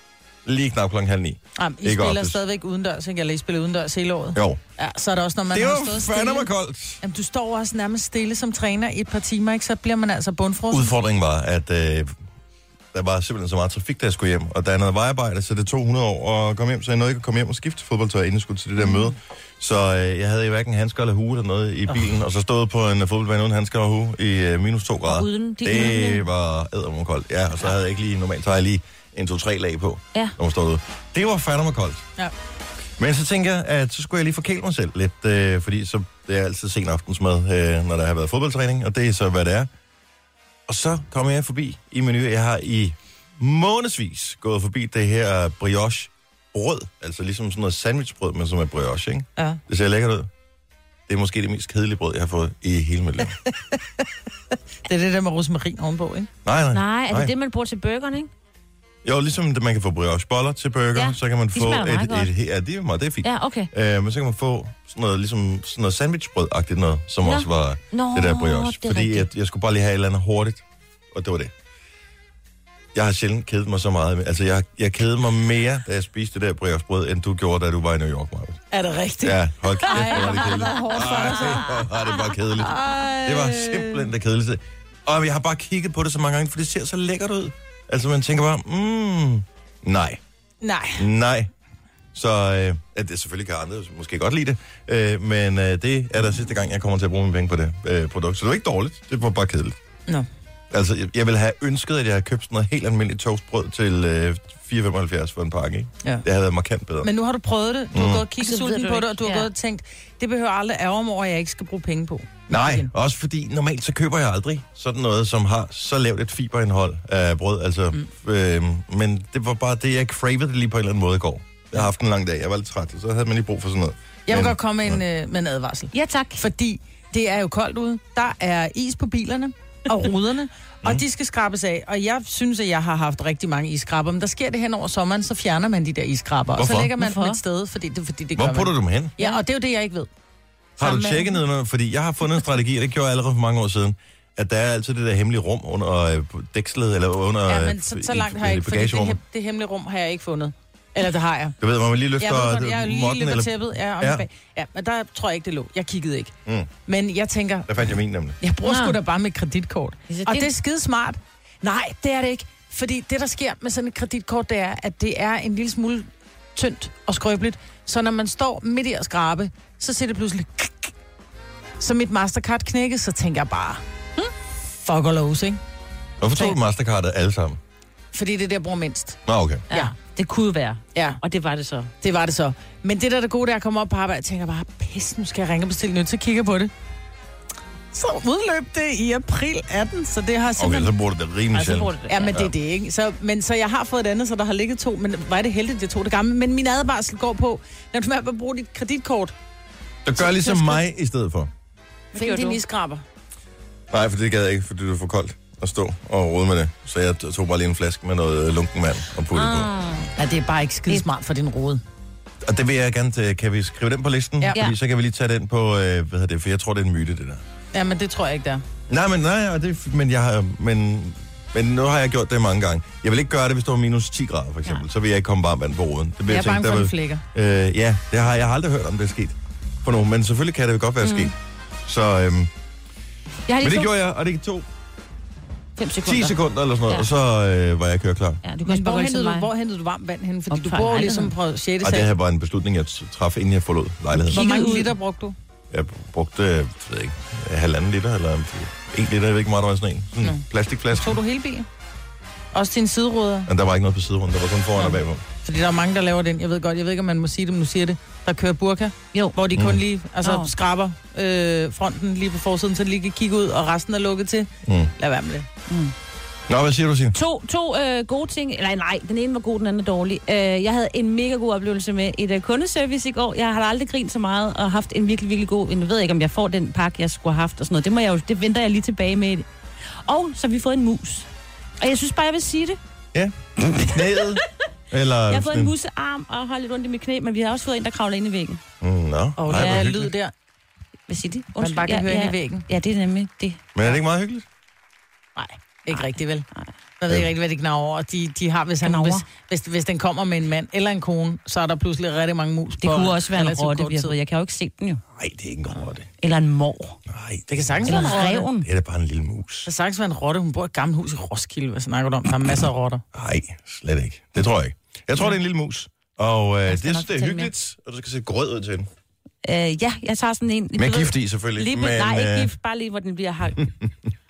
Lige knap klokken halv ni. Jamen, I Ikke spiller oftest. stadigvæk udendørs, ikke? Eller I spiller udendørs hele året. Jo. Ja, så er der også, når man Det har var stået stille. fandme koldt. Jamen, du står også nærmest stille som træner i et par timer, ikke? Så bliver man altså bundfrosten. Udfordringen var, at øh, der var simpelthen så meget trafik, da jeg skulle hjem. Og der er noget vejarbejde, så det tog 100 år at komme hjem. Så jeg nåede ikke at komme hjem og skifte fodboldtøj, inden jeg skulle til det der møde. Så øh, jeg havde i hverken handsker eller hue eller noget i bilen. Og så stod på en øh, fodboldbane uden handsker og hue i øh, minus 2 grader. uden- de uden, det ikke? var ædermom koldt. Ja, og så havde jeg ikke lige normalt, så har jeg lige en, to, tre lag på, Ja. når man stod ude. Det var fandme koldt. Ja. Men så tænker jeg, at så skulle jeg lige forkæle mig selv lidt, øh, fordi så det er altid sen aftensmad, øh, når der har været fodboldtræning, og det er så, hvad det er. Og så kommer jeg forbi i menu. Jeg har i månedsvis gået forbi det her brioche brød, altså ligesom sådan noget sandwichbrød, men som er brioche, ikke? Ja. Det ser lækkert ud. Det er måske det mest kedelige brød, jeg har fået i hele mit liv. Det er det der med rosmarin ovenpå, ikke? Nej, nej. Nej, er det det, man bruger til burgeren, ikke? Jo, ligesom det, man kan få brioche-boller til burger, ja, Ja, så kan man de få smager et, meget godt. et, et... Ja, det er meget, det er fint. Ja, okay. Øh, men så kan man få sådan noget, ligesom sådan noget sandwichbrød-agtigt noget, som Nå. også var Nå, det der brioche. det er fordi rigtigt. jeg, jeg skulle bare lige have et eller andet hurtigt, og det var det. Jeg har sjældent kedet mig så meget. Altså, jeg, jeg kedede mig mere, da jeg spiste det der briochebrød, end du gjorde, da du var i New York, Marvind. Er det rigtigt? Ja, hold kæft, Ej, hvor var det hvor har det kedeligt. været hårdt for dig, så. Ej, det var kedeligt. Det var simpelthen det kedeligste. Og jeg har bare kigget på det så mange gange, for det ser så lækkert ud. Altså, man tænker bare, mm, nej. Nej. Nej. Så øh, at det selvfølgelig kan andre måske godt lide det, øh, men øh, det er da sidste gang, jeg kommer til at bruge mine penge på det øh, produkt. Så det var ikke dårligt, det var bare kedeligt. Nå. Altså, jeg, jeg ville have ønsket, at jeg havde købt sådan noget helt almindeligt toastbrød til øh, 4,75 for en pakke, ikke? Ja. Det havde været markant bedre. Men nu har du prøvet det. Mm. Du har gået og kigget Så ved sulten du på det, ikke. og du har Ja. gået og tænkt, det behøver aldrig ærge mig over, at jeg ikke skal bruge penge på. Nej, også fordi normalt så køber jeg aldrig sådan noget, som har så lavt et fiberindhold af brød. Altså, mm. øh, men det var bare det, jeg cravede det lige på en eller anden måde i går. Jeg har haft en lang dag, jeg var lidt træt, så havde man lige brug for sådan noget. Jeg vil Men- godt komme med en, øh, med en advarsel. Ja, tak. Fordi det er jo koldt ude. Der er is på bilerne og ruderne, og de skal skrabes af. Og jeg synes, at jeg har haft rigtig mange iskrabber, men der sker det hen over sommeren, så fjerner man de der iskrabber. Og Hvorfor? så lægger man dem Hvorfor? et sted, fordi det, fordi det Hvor gør man. putter du dem hen? Ja, og det er jo det, jeg ikke ved. Har du Sammen med- tjekket noget? nu? Fordi jeg har fundet en strategi, og det gjorde jeg allerede for mange år siden, at der er altid det der hemmelige rum under øh, dækslet, eller under Ja, men så, så langt har jeg ikke, fordi det, he- det hemmelige rum har jeg ikke fundet. Eller det har jeg. Du ved, hvor man lige løfter Jeg ved godt, øh, jeg er lige modden, lidt på eller... tæppet. Ja, om Ja. ja. Bag. ja, men der tror jeg ikke, det lå. Jeg kiggede ikke. Mm, Men jeg tænker, der fandt jeg min nemlig. jeg bruger Nå. sgu da bare mit kreditkort. Så Og det- det er skide smart. Nej, det er det ikke. Fordi det, der sker med sådan et kreditkort, det er, at det er en lille smule tyndt og skrøbeligt. Så når man står midt i at skrabe, så ser det pludselig... klik. Så mit Mastercard knækkede, så tænker jeg bare... hmm, Fuck og lose, ikke? Hvorfor tog du Mastercardet alle sammen? Fordi det er det, jeg bruger mindst. Nå, okay. Ja. Ja. Det kunne være. Ja, Og det var det så. det var det så. Men det der er det gode, der er at komme op på arbejde, jeg tænker bare, pis, nu skal jeg ringe og bestille nyt, så kigger jeg på det. Så udløb det i april 18, så det har Okay, simpelthen... så bruger du det rimelig Altså, sjældent. bruger du det. Ja, men det er det, ikke? Så, men, så jeg har fået et andet, så der har ligget to, men var det heldigt, det to det gamle. Men min advarsel går på, når du med at bruge dit kreditkort, Så gør ligesom mig i stedet for. find gjorde din du? iskraber. Nej, for det gad jeg ikke, fordi det var for koldt at stå og rode med det. Så jeg t- tog bare lige en flaske med noget øh, lunken vand og puttede ah. på. Ja, det er bare ikke skide smart for din rode. Og det vil jeg gerne til. Kan vi skrive den på listen? Ja. Fordi så kan vi lige tage den på, øh, hvad hedder det, for jeg tror, det er en myte, det der. Ja, men det tror jeg ikke, der. Nej, men, nej, og det, men, jeg har, men, men nu har jeg gjort det mange gange. Jeg vil ikke gøre det, hvis det var minus 10 grader, for eksempel. Ja. Så vil jeg ikke komme varmt vand på roden. Det vil Jeg er bange der for, den vil- flækker. Øh, ja, det har jeg har aldrig hørt om, det er sket for nogen. Men selvfølgelig kan det jo godt være mm. sket. Så, øhm, Jeg har men lige det to, gjorde jeg, og det tog 5 sekunder. 10 sekunder eller sådan noget, ja. Ja. og så øh, var jeg køreklar. Ja, du kan Men også bare hvor holde som hentede, du, mig. hvor hentede du varmt vand hen? Fordi Op du fra bor jo lejligheden. ligesom på 6. Og det sal. her var en beslutning, jeg t- traf, inden jeg forlod lejligheden. Hvor Kigget mange ud. liter brugte du? Jeg brugte, øh, jeg ved ikke, halvanden liter, eller en liter, jeg ved ikke, hvor meget der var i sådan en. Sådan en plastikflaske. Tog du hele bilen? Også dine sideruder? Men der var ikke noget på siderunden, der var kun foran Nå. og bagpå. Fordi der er mange, der laver den. Jeg ved godt, jeg ved ikke, om man må sige det, men nu siger jeg det. Der kører burka, Jo. hvor de kun Mm. lige altså, Nå. skraber øh, fronten lige på forsiden, så de lige kan kigge ud, og resten er lukket til. Mm. Lad være med det. Nå, hvad siger du, Signe? To, to øh, gode ting. Nej, nej, den ene var god, den anden er dårlig. Øh, jeg havde en mega god oplevelse med et øh, kundeservice i går. Jeg har aldrig grint så meget og haft en virkelig, virkelig god... Jeg ved ikke, om jeg får den pakke, jeg skulle have haft og sådan noget. Det, må jeg jo, det venter jeg lige tilbage med. Og så har vi fået en mus. Og jeg synes bare, jeg vil sige det. Ja. Knæet? Eller Jeg har fået sådan- en musearm og har lidt ondt i mit knæ, men vi har også fået en, der kravler ind i væggen. Mm, Nå, Og Ej, der hvor er lyd hyggeligt. der, Hvad siger de? man bare kan ja, høre ja, ind i væggen. Ja, det er nemlig det. Men er det ikke meget hyggeligt? Nej. Ikke rigtigt, vel? Nej. Jeg ved Ja. ikke rigtig, hvad de gnaver over. De, de har, hvis, han, Gnaver? hvis, hvis, hvis den kommer med en mand eller en kone, så er der pludselig rigtig mange mus Det på kunne også være en relativt rotte, kort vi har tid. fået. Jeg kan jo ikke se den jo. Nej, det er ikke en rotte. Eller en mor. Nej, Det kan sagtens Eller være en en rotte. ræven. Det er da bare en lille mus. Det kan sagtens være en rotte. Hun bor i et gammelt hus i Roskilde. Hvad snakker du om? Der er masser af rotter. Nej, slet ikke. Det tror jeg ikke. Jeg tror, det er en lille mus. Og øh, det, jeg skal synes, nok det er fortælle hyggeligt, og du skal se grød ud til den. Øh, ja, jeg tager sådan en... Med Du ved- gift i, selvfølgelig. Lige, men, men, nej, ikke øh, gift, bare lige, hvor den bliver hakket.